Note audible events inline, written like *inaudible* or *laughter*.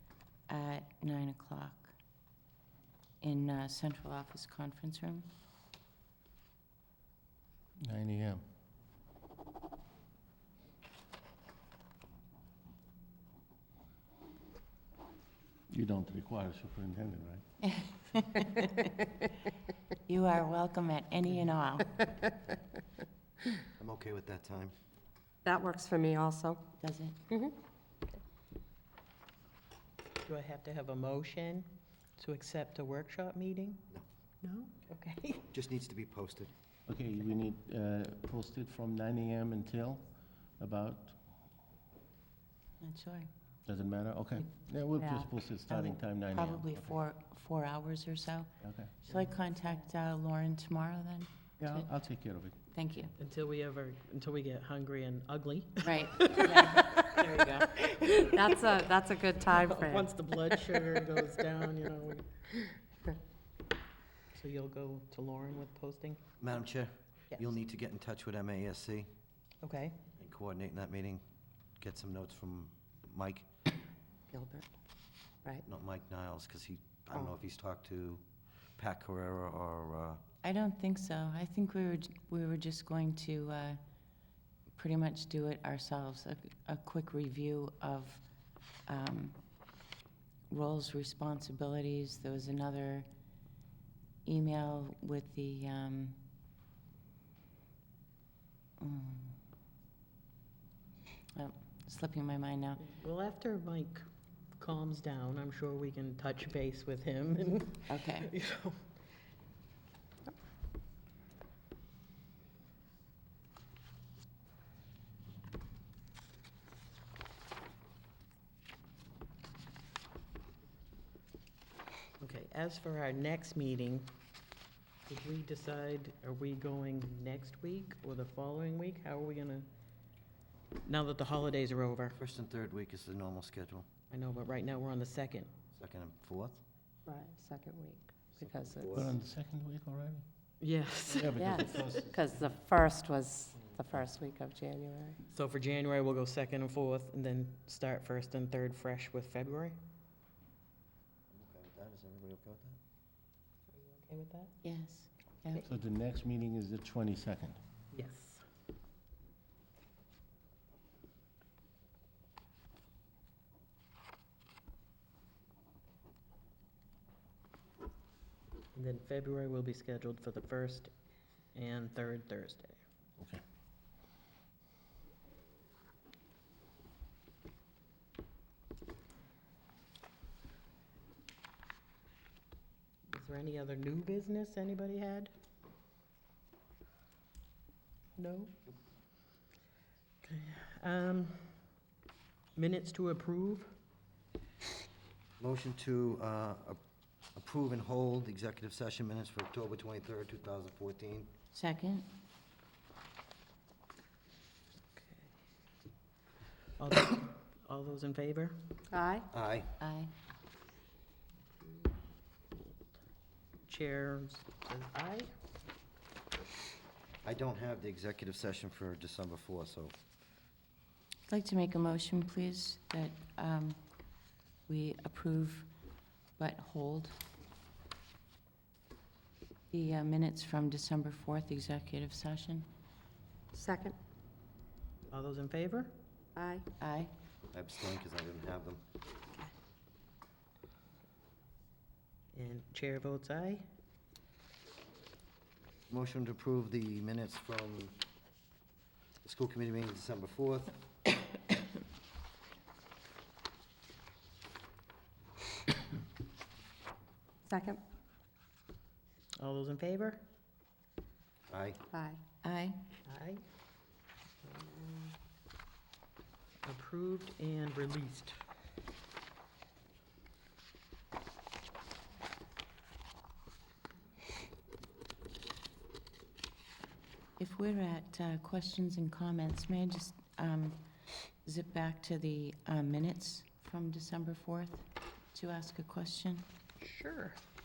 at 9 o'clock in uh, central office conference room. Nine AM. You don't require superintendent, right? You are welcome at any and all. I'm okay with that time. That works for me also. Does it? Do I have to have a motion to accept a workshop meeting? No. No? Okay. Just needs to be posted. Okay, we need, uh, posted from nine AM until about, Not sure. doesn't matter, okay. Yeah, we'll Yeah, just post it starting would time nine AM. Probably Okay, four, four hours or so. Okay, Shall I contact uh, Lauren tomorrow then? yeah, I'll- I'll take care of it. Thank you. Until we ever, until we get hungry and ugly. *laughs* Right. Yeah. *laughs* There you go. That's a, that's a *laughs* good time frame. *laughs* Once the blood sugar goes down, you know. we- *laughs* So you'll go to Lauren with posting? Madam Chair, you'll Yes. need to get in touch with MASC and Okay. coordinate that meeting. Get some notes from Mike, Gilbert, right? not Mike Niles, because he, I don't Oh. know if he's talked to Pat Carrera or, uh, I don't think so. I think we were, j- we were just going to uh, pretty much do it ourselves, a, a quick review of um, roles, responsibilities. There was another email with the, um, mm, oh, slipping my mind now. Well, after Mike calms down, I'm sure we can touch base with him *laughs* and, Okay. *laughs* you know. Okay, as for our next meeting, did we decide, are we going next week or the following week? How are we gonna, now that the holidays are over? uh, first and third week is the normal schedule, I know, but right now we're on the second. second and fourth. Right, second week, because We're on it's, the second week already? *laughs* *laughs* Yes. Yeah, because yes, the first, because the first was the first week of January. So for January, we'll go second and fourth, and then start first and third fresh with February? Okay with that, is everybody okay with that? Okay with Yes. that? so the next meeting is the twenty-second. Yes. And then February will be scheduled for the first and third Thursday. Okay. Is there any other new business anybody had? No? Okay, um, minutes to approve? Motion to uh, a- approve and hold executive session minutes for October 23rd, 2014. Second? All those, all those in favor? Aye? Aye. Aye. Chair says aye. I don't have the executive session for December 4th, so I'd like to make a motion, please, that um, we approve but hold the uh, minutes from December 4th executive session. Second? All those in favor? Aye. Aye. I abstain because I didn't have them. And chair votes aye. Motion to approve the minutes from the school committee meeting December 4th. Second? All those in favor? Aye. Aye. Aye. Aye. Approved and released. If we're at uh, questions and comments, may I just um, zip back to the uh, minutes from December 4th to ask a question? Sure.